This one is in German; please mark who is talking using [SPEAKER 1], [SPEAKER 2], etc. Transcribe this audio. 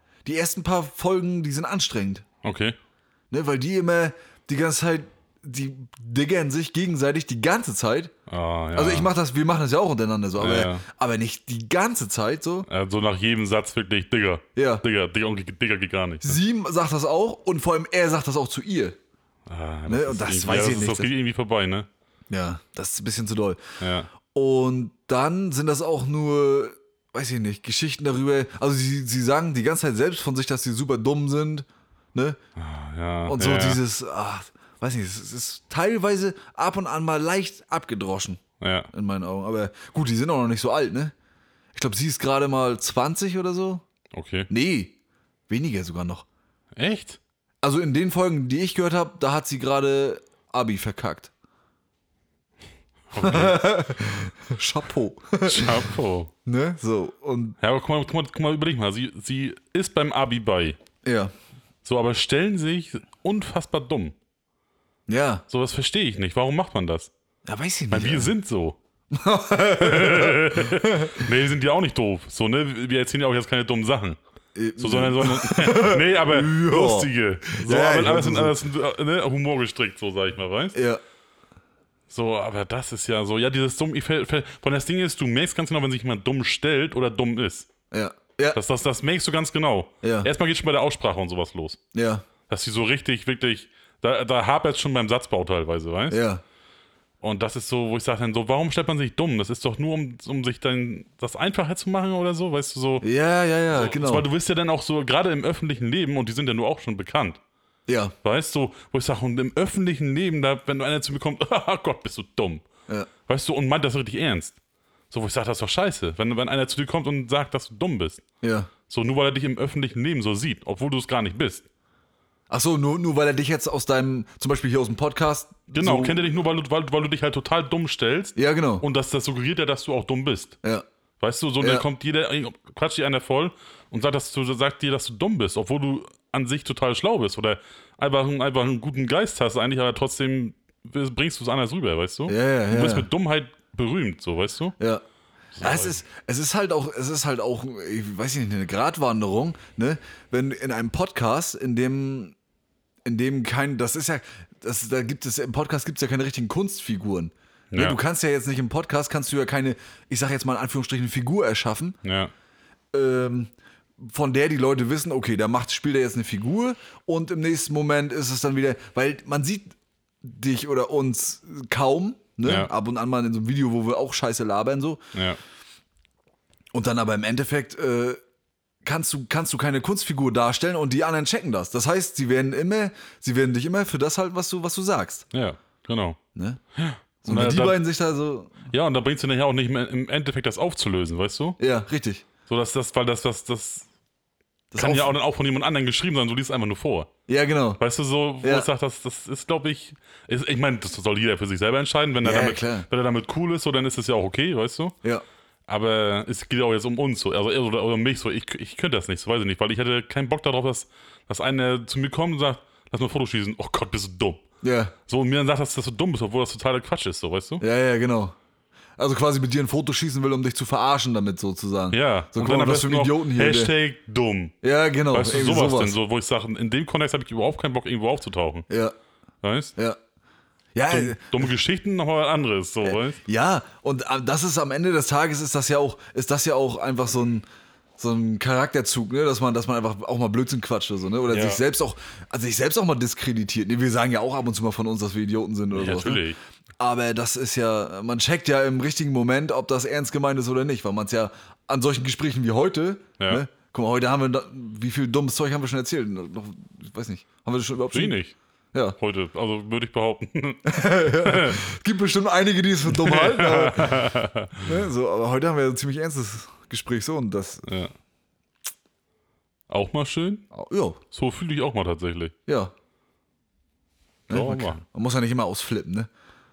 [SPEAKER 1] Die ersten paar Folgen, die sind anstrengend,
[SPEAKER 2] Okay.
[SPEAKER 1] ne? Weil die immer die ganze Zeit, die diggern sich gegenseitig die ganze Zeit.
[SPEAKER 2] Ah, ja.
[SPEAKER 1] Also ich mach das, wir machen das ja auch untereinander so, aber,
[SPEAKER 2] Ja, ja.
[SPEAKER 1] aber nicht die ganze Zeit so.
[SPEAKER 2] Also nach jedem Satz wirklich, Digga.
[SPEAKER 1] Ja.
[SPEAKER 2] Digga, Digga, und Digga, geht gar nicht.
[SPEAKER 1] Sie sagt das auch und vor allem er sagt das auch zu ihr.
[SPEAKER 2] Ah,
[SPEAKER 1] Ne, und
[SPEAKER 2] ist
[SPEAKER 1] das
[SPEAKER 2] irgendwie-
[SPEAKER 1] weiß
[SPEAKER 2] ja,
[SPEAKER 1] ich
[SPEAKER 2] ist-
[SPEAKER 1] nicht.
[SPEAKER 2] Das geht irgendwie vorbei, ne?
[SPEAKER 1] Ja, das ist ein bisschen zu doll.
[SPEAKER 2] Ja.
[SPEAKER 1] Und dann sind das auch nur, weiß ich nicht, Geschichten darüber. Also sie, sie sagen die ganze Zeit selbst von sich, dass sie super dumm sind. Ne?
[SPEAKER 2] Ah, ja.
[SPEAKER 1] Und
[SPEAKER 2] ja,
[SPEAKER 1] so dieses, ach, weiß nicht, es ist teilweise ab und an mal leicht abgedroschen,
[SPEAKER 2] Ja.
[SPEAKER 1] in meinen Augen. Aber gut, die sind auch noch nicht so alt, ne? Ich glaube, sie ist gerade mal 20 oder so.
[SPEAKER 2] Okay.
[SPEAKER 1] Nee, weniger sogar noch.
[SPEAKER 2] Echt?
[SPEAKER 1] Also in den Folgen, die ich gehört habe, da hat sie gerade Abi verkackt. Chapeau.
[SPEAKER 2] Chapeau.
[SPEAKER 1] ne? So, und
[SPEAKER 2] Ja, aber guck mal, guck mal, guck mal überleg mal. Sie, sie ist beim Abi bei.
[SPEAKER 1] ja.
[SPEAKER 2] So, aber stellen sich unfassbar dumm.
[SPEAKER 1] Ja.
[SPEAKER 2] So, das verstehe ich nicht. Warum macht man das?
[SPEAKER 1] Ja, weiß ich
[SPEAKER 2] Weil
[SPEAKER 1] nicht.
[SPEAKER 2] wir sind so. nee, wir sind ja auch nicht doof. So, ne? Wir erzählen ja auch jetzt keine dummen Sachen. So, sondern, sondern nee, aber lustige. So,
[SPEAKER 1] Ja, ich
[SPEAKER 2] aber alles
[SPEAKER 1] weiß,
[SPEAKER 2] in alles, ne, Humor gestrickt, so sag ich mal, weißt
[SPEAKER 1] Ja.
[SPEAKER 2] So, aber das ist ja so, ja, dieses dumm, ich fäll, fäll, von das Ding ist, du merkst ganz genau, wenn sich jemand dumm stellt oder dumm ist.
[SPEAKER 1] Ja. Ja.
[SPEAKER 2] Das, das, das merkst du ganz genau.
[SPEAKER 1] Ja.
[SPEAKER 2] Erstmal geht schon bei der Aussprache und sowas los.
[SPEAKER 1] Ja.
[SPEAKER 2] Dass sie so richtig, wirklich, da, da hapert schon beim Satzbau teilweise, weißt
[SPEAKER 1] Ja.
[SPEAKER 2] Und das ist so, wo ich sage dann so, warum stellt man sich dumm? Das ist doch nur, um, um sich dann das einfacher zu machen oder so, weißt du, so.
[SPEAKER 1] Ja, ja, ja, genau.
[SPEAKER 2] Zwar, du bist ja dann auch so, gerade im öffentlichen Leben, und die sind ja nur auch schon bekannt,
[SPEAKER 1] ja.
[SPEAKER 2] weißt du, wo ich sage, und im öffentlichen Leben, da, wenn du einer zu mir kommt, oh Gott, bist du dumm.
[SPEAKER 1] Ja.
[SPEAKER 2] Weißt du, und meint das richtig ernst. So, wo ich sage, das ist doch scheiße. Wenn, wenn einer zu dir kommt und sagt, dass du dumm bist.
[SPEAKER 1] Ja.
[SPEAKER 2] So, nur weil er dich im öffentlichen Leben so sieht, obwohl du es gar nicht bist.
[SPEAKER 1] Ach so, nur, nur weil er dich jetzt aus deinem, zum Beispiel hier aus dem Podcast.
[SPEAKER 2] Genau,
[SPEAKER 1] so,
[SPEAKER 2] kennt er dich nur, weil du, weil, weil du dich halt total dumm stellst.
[SPEAKER 1] Ja, genau.
[SPEAKER 2] Und das, das suggeriert ja, dass du auch dumm bist.
[SPEAKER 1] ja.
[SPEAKER 2] Weißt du, so
[SPEAKER 1] Ja.
[SPEAKER 2] dann kommt jeder, quatscht dir einer voll und sagt, dass du, sagt dir, dass du dumm bist, obwohl du an sich total schlau bist oder einfach, einen- einfach einen guten Geist hast eigentlich, aber trotzdem bringst du es anders rüber, weißt du?
[SPEAKER 1] Ja, ja,
[SPEAKER 2] du
[SPEAKER 1] ja,
[SPEAKER 2] bist
[SPEAKER 1] ja.
[SPEAKER 2] mit Dummheit berühmt, so, weißt du?
[SPEAKER 1] Ja. Ja, es, ist, es ist halt auch, es ist halt auch, ich weiß nicht, eine Gratwanderung, ne? Wenn in einem Podcast, in dem, in dem kein, das ist ja, das, da gibt es, im Podcast gibt es ja keine richtigen Kunstfiguren. Ne?
[SPEAKER 2] Ja.
[SPEAKER 1] Du kannst ja jetzt nicht im Podcast, kannst du ja keine, ich sag jetzt mal in Anführungsstrichen, Figur erschaffen,
[SPEAKER 2] Ja.
[SPEAKER 1] ähm, von der die Leute wissen, okay, da macht, spielt er jetzt eine Figur und im nächsten Moment ist es dann wieder, weil man sieht dich oder uns kaum, ne?
[SPEAKER 2] Ja.
[SPEAKER 1] Ab und an mal in so einem Video, wo wir auch Scheiße labern, so.
[SPEAKER 2] Ja.
[SPEAKER 1] Und dann aber im Endeffekt äh, kannst, du, kannst du keine Kunstfigur darstellen und die anderen checken das. Das heißt, sie werden immer, sie werden dich immer für das halten, was du, was du sagst.
[SPEAKER 2] Ja, genau.
[SPEAKER 1] Ne? So, und
[SPEAKER 2] Na,
[SPEAKER 1] wenn die
[SPEAKER 2] da-
[SPEAKER 1] beiden sich da so.
[SPEAKER 2] Ja, und da bringst du nachher auch nicht mehr im Endeffekt das aufzulösen, weißt du?
[SPEAKER 1] Ja, richtig.
[SPEAKER 2] So, dass das, weil das, das, das
[SPEAKER 1] Das
[SPEAKER 2] kann
[SPEAKER 1] auf-
[SPEAKER 2] ja auch dann auch von jemand anderem geschrieben sein, du liest es einfach nur vor.
[SPEAKER 1] Ja, genau.
[SPEAKER 2] Weißt du, so, wo
[SPEAKER 1] Ja.
[SPEAKER 2] ich sage, das, das ist, glaube ich, ist, ich meine, das soll jeder für sich selber entscheiden. Wenn er,
[SPEAKER 1] Ja,
[SPEAKER 2] damit,
[SPEAKER 1] klar.
[SPEAKER 2] wenn er damit cool ist, so, dann ist es ja auch okay, weißt du?
[SPEAKER 1] Ja.
[SPEAKER 2] Aber es geht auch jetzt um uns, so, also, oder, oder um mich, so, ich, ich könnte das nicht, so, weiß ich nicht, weil ich hätte keinen Bock darauf, dass, dass einer zu mir kommt und sagt, lass mal ein Foto schießen, oh Gott, bist du dumm.
[SPEAKER 1] Ja.
[SPEAKER 2] So, und mir dann sagt, dass, dass du dumm bist, obwohl das totaler Quatsch ist, so, weißt du?
[SPEAKER 1] Ja, ja, genau. Also quasi mit dir ein Foto schießen will, um dich zu verarschen damit sozusagen.
[SPEAKER 2] Ja,
[SPEAKER 1] So,
[SPEAKER 2] und
[SPEAKER 1] guck mal,
[SPEAKER 2] dann
[SPEAKER 1] was für
[SPEAKER 2] am
[SPEAKER 1] ein
[SPEAKER 2] besten noch
[SPEAKER 1] Idioten hier. der-
[SPEAKER 2] Hashtag dumm.
[SPEAKER 1] Ja, genau.
[SPEAKER 2] Weißt du,
[SPEAKER 1] irgendwie
[SPEAKER 2] sowas, denn so, wo ich sage, in dem Kontext habe ich überhaupt keinen Bock, irgendwo aufzutauchen.
[SPEAKER 1] Ja,
[SPEAKER 2] Weißt
[SPEAKER 1] ja. Ja, äh,
[SPEAKER 2] Dumme Geschichten, nochmal was anderes, so, weißt
[SPEAKER 1] Ja, und äh, das ist am Ende des Tages ist das ja auch, ist das ja auch einfach so ein, so ein Charakterzug, ne? dass man, dass man einfach auch mal Blödsinn quatscht oder so, ne? Oder
[SPEAKER 2] Ja.
[SPEAKER 1] sich selbst auch, also sich selbst auch mal diskreditiert. Ne, wir sagen ja auch ab und zu mal von uns, dass wir Idioten sind oder
[SPEAKER 2] Ja,
[SPEAKER 1] so. Ne?
[SPEAKER 2] natürlich.
[SPEAKER 1] Aber das ist ja, man checkt ja im richtigen Moment, ob das ernst gemeint ist oder nicht, weil man es ja an solchen Gesprächen wie heute,
[SPEAKER 2] Ja.
[SPEAKER 1] ne? Guck mal, heute haben wir, da- wie viel dummes Zeug haben wir schon erzählt? Noch, ich weiß nicht. Haben wir das schon überhaupt schon?
[SPEAKER 2] Wenig
[SPEAKER 1] Ja.
[SPEAKER 2] heute, also würde ich behaupten.
[SPEAKER 1] Es gibt bestimmt einige, die es für dumm halten. Aber, ne, so, aber heute haben wir ein ziemlich ernstes Gespräch so und das.
[SPEAKER 2] ja. Auch mal schön.
[SPEAKER 1] Ja, ne,
[SPEAKER 2] So fühle ich auch mal tatsächlich.
[SPEAKER 1] ja.
[SPEAKER 2] Ja, auch
[SPEAKER 1] man,
[SPEAKER 2] mal.
[SPEAKER 1] kann, man muss ja nicht immer ausflippen, ne?